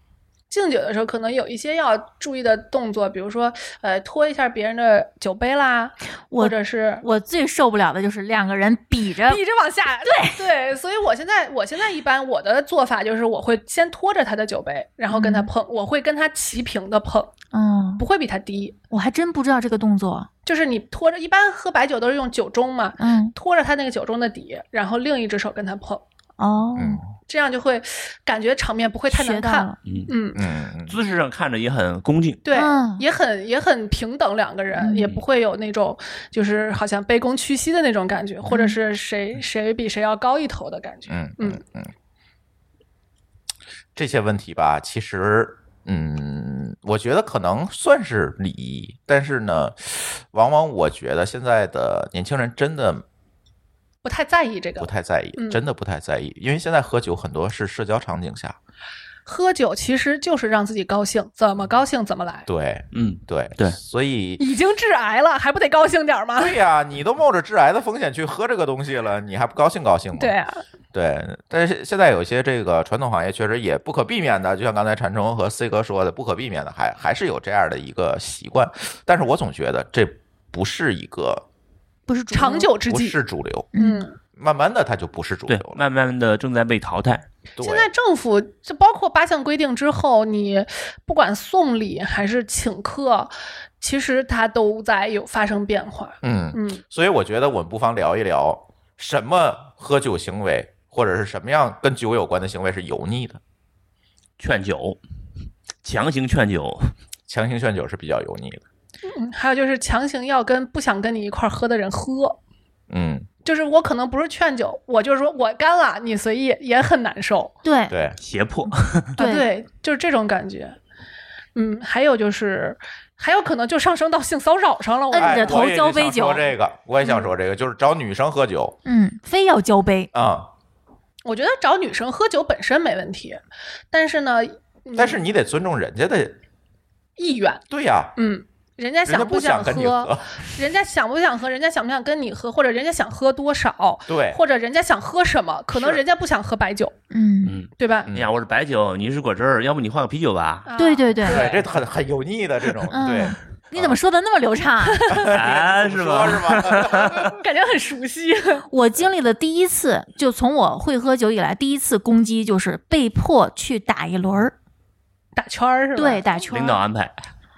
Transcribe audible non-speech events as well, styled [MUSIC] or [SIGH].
敬酒的时候，可能有一些要注意的动作，比如说，呃，拖一下别人的酒杯啦，我或者是我最受不了的就是两个人比着，一直往下。对对，所以我现在，我现在一般我的做法就是，我会先拖着他的酒杯，然后跟他嗯碰，我会跟他齐平的碰，嗯，不会比他低。我还真不知道这个动作，就是你拖着，一般喝白酒都是用酒盅嘛，嗯，拖着他那个酒盅的底，然后另一只手跟他碰，哦，嗯这样就会感觉场面不会太学难到看。了，嗯，嗯，嗯嗯，姿势上看着也很恭敬，对，嗯也很也很平等，两个人、嗯也不会有那种就是好像卑躬屈膝的那种感觉，或者是谁谁比谁要高一头的感觉。嗯嗯嗯嗯，这些问题吧，其实，嗯，我觉得可能算是礼仪，但是呢，往往我觉得现在的年轻人真的不太在意这个不。太在意，嗯真的不太在意，因为现在喝酒很多是社交场景下，喝酒其实就是让自己高兴，怎么高兴怎么来。对嗯，对对所以。已经致癌了，还不得高兴点儿吗？对呀、你都冒着致癌的风险去喝这个东西了，你还不高兴高兴吗？对啊，对，但是现在有些这个传统行业确实也不可避免的，就像刚才禅冲和 C 哥说的，不可避免的还还是有这样的一个习惯。但是我总觉得这不是一个不是主流长久之不计。是主流，嗯嗯，慢慢的它就不是主流对，了。慢慢的正在被淘汰，对，现在政府就包括八项规定之后，你不管送礼还是请客，其实它都在有发生变化。嗯，嗯，所以我觉得我们不妨聊一聊什么喝酒行为，或者是什么样跟酒有关的行为是油腻的。劝酒，强行劝酒，强行劝酒是比较油腻的。嗯还有就是强行要跟不想跟你一块儿喝的人喝，嗯，就是我可能不是劝酒，我就是说我干了，你随意也很 [LAUGHS] 难受。对对，胁迫，啊，对，就是这种感觉。嗯，还有就是，还有可能就上升到性骚扰上了。我摁哎着头我也交想杯酒说这个我也想说这个，就是找女生喝酒嗯，非要交杯，啊、我觉得找女生喝酒本身没问题，但是呢，嗯但是你得尊重人家的。意愿，对呀、嗯，人家人家想不想跟你喝，人家想不想喝，人家想不想跟你喝，或者人家想喝多少，对，或者人家想喝什么，可能是人家不想喝白酒，嗯，嗯，对吧？嗯哎呀，我是白酒，你是果汁儿，要不你换个啤酒吧？ [LAUGHS] 啊对对对对，这很很油腻的这种，嗯对，你怎么说的那么流畅啊？ [LAUGHS] 哎啊，是是吧？是 [LAUGHS] 吧？感觉很熟悉。我经历了第一次，就从我会喝酒以来，第一次攻击就是被迫去打一轮儿，打圈儿是吧？啊对，，打圈领导儿。安排，